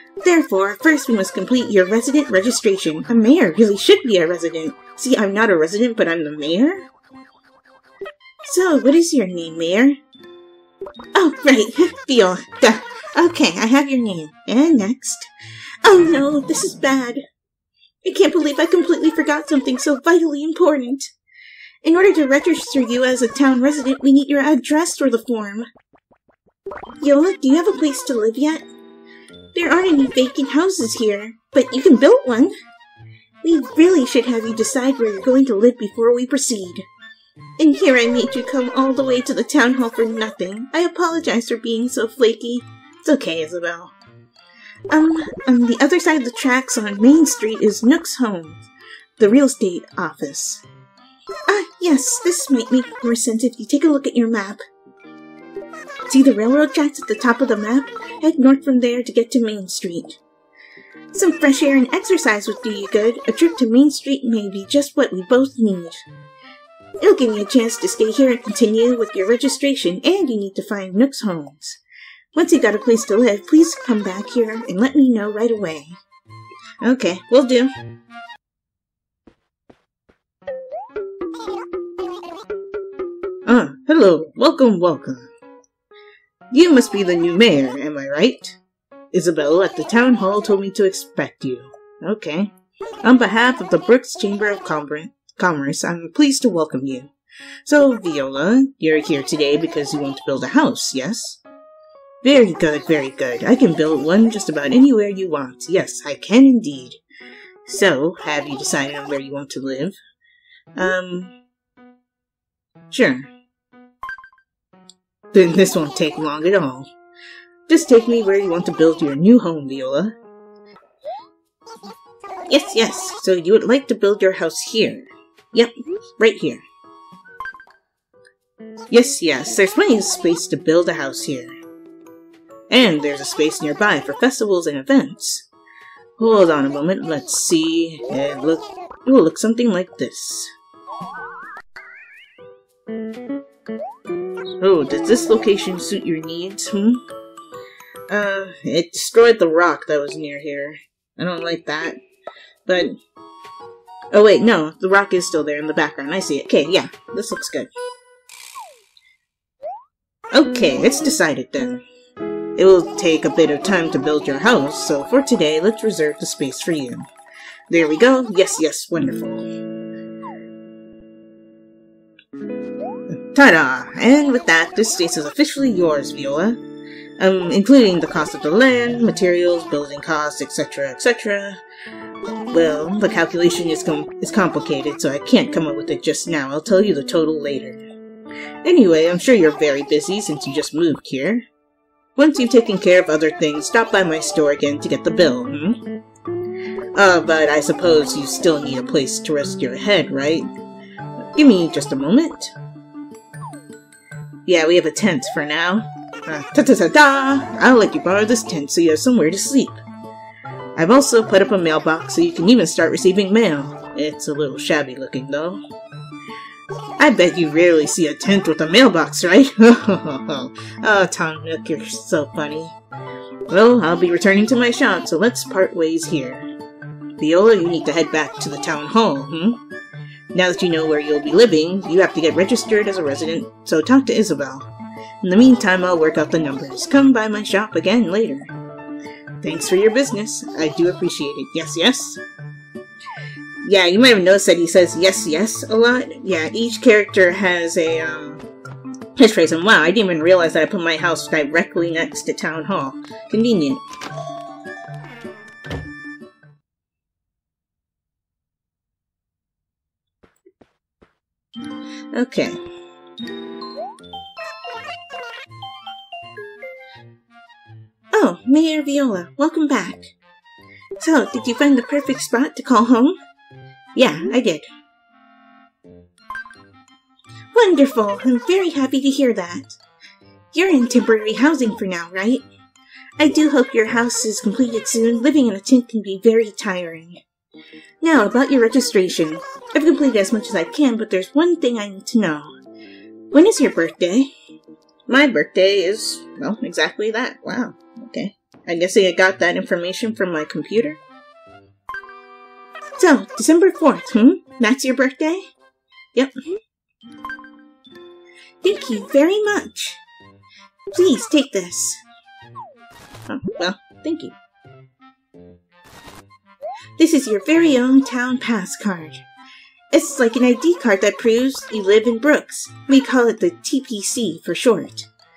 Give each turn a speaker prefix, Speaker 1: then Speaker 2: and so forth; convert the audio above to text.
Speaker 1: Therefore, first we must complete your resident registration. A mayor really should be a resident. See, I'm not a resident, but I'm the mayor? So, what is your name, Mayor? Oh, right. Duh. Okay, I have your name. And next. Oh no, this is bad. I can't believe I completely forgot something so vitally important. In order to register you as a town resident, we need your address for the form. Viola, do you have a place to live yet? There aren't any vacant houses here, but you can build one. We really should have you decide where you're going to live before we proceed. And here I made you come all the way to the town hall for nothing. I apologize for being so flaky. It's okay, Isabelle. Um, on the other side of the tracks on Main Street is Nook's home, the real estate office. Ah, yes, this might make more sense if you take a look at your map. See the railroad tracks at the top of the map? Head north from there to get to Main Street. Some fresh air and exercise would do you good. A trip to Main Street may be just what we both need. It'll give you a chance to stay here and continue with your registration, and you need to find Nook's homes. Once you've got a place to live, please come back here and let me know right away. Okay, will do. Ah, hello. Welcome, welcome. You must be the new mayor, am I right? Isabelle at the town hall told me to expect you. Okay. On behalf of the Brooks Chamber of Commerce, I'm pleased to welcome you. So, Viola, you're here today because you want to build a house, yes? Very good, very good. I can build one just about anywhere you want. Yes, I can indeed. So, have you decided on where you want to live? Um, sure. Then this won't take long at all. Just take me where you want to build your new home, Viola. Yes, yes, so you would like to build your house here. Yep, right here. Yes, yes, there's plenty of space to build a house here. And there's a space nearby for festivals and events. Hold on a moment, let's see. It, look, it will look something like this. Oh, does this location suit your needs, hmm? Uh, it destroyed the rock that was near here. I don't like that. But... Oh wait, no, the rock is still there in the background. I see it. Okay, yeah, this looks good. Okay, it's decided then. It will take a bit of time to build your house, so for today, let's reserve the space for you. There we go. Yes, yes, wonderful. Ta-da! And with that, this space is officially yours, Viola. Um, including the cost of the land, materials, building costs, etc., etc. Well, the calculation is, com is complicated, so I can't come up with it just now. I'll tell you the total later. Anyway, I'm sure you're very busy since you just moved here. Once you've taken care of other things, stop by my store again to get the bill, hmm? Uh, but I suppose you still need a place to rest your head, right? Give me just a moment. Yeah, we have a tent for now. Uh, ta ta ta da! I'll let you borrow this tent so you have somewhere to sleep. I've also put up a mailbox so you can even start receiving mail. It's a little shabby looking though. I bet you rarely see a tent with a mailbox, right? oh, Tom Nook, you're so funny. Well, I'll be returning to my shop, so let's part ways here. Viola, you need to head back to the town hall, hmm? Now that you know where you'll be living, you have to get registered as a resident, so talk to Isabelle. In the meantime, I'll work out the numbers. Come by my shop again later. Thanks for your business. I do appreciate it. Yes, yes? Yeah, you might have noticed that he says yes, yes a lot. Yeah, each character has a, um, phrase. And wow, I didn't even realize that I put my house directly next to Town Hall. Convenient. Okay. Oh, Mayor Viola, welcome back. So, did you find the perfect spot to call home? Yeah, I did. Wonderful! I'm very happy to hear that. You're in temporary housing for now, right? I do hope your house is completed soon. Living in a tent can be very tiring. Now, about your registration. I've completed as much as I can, but there's one thing I need to know. When is your birthday? My birthday is, well, exactly that. Wow. Okay. I guess I got that information from my computer. So, December 4th, hmm? That's your birthday? Yep. Thank you very much. Please take this. Oh, well, thank you. This is your very own town pass card. It's like an ID card that proves you live in Brooks. We call it the TPC for short.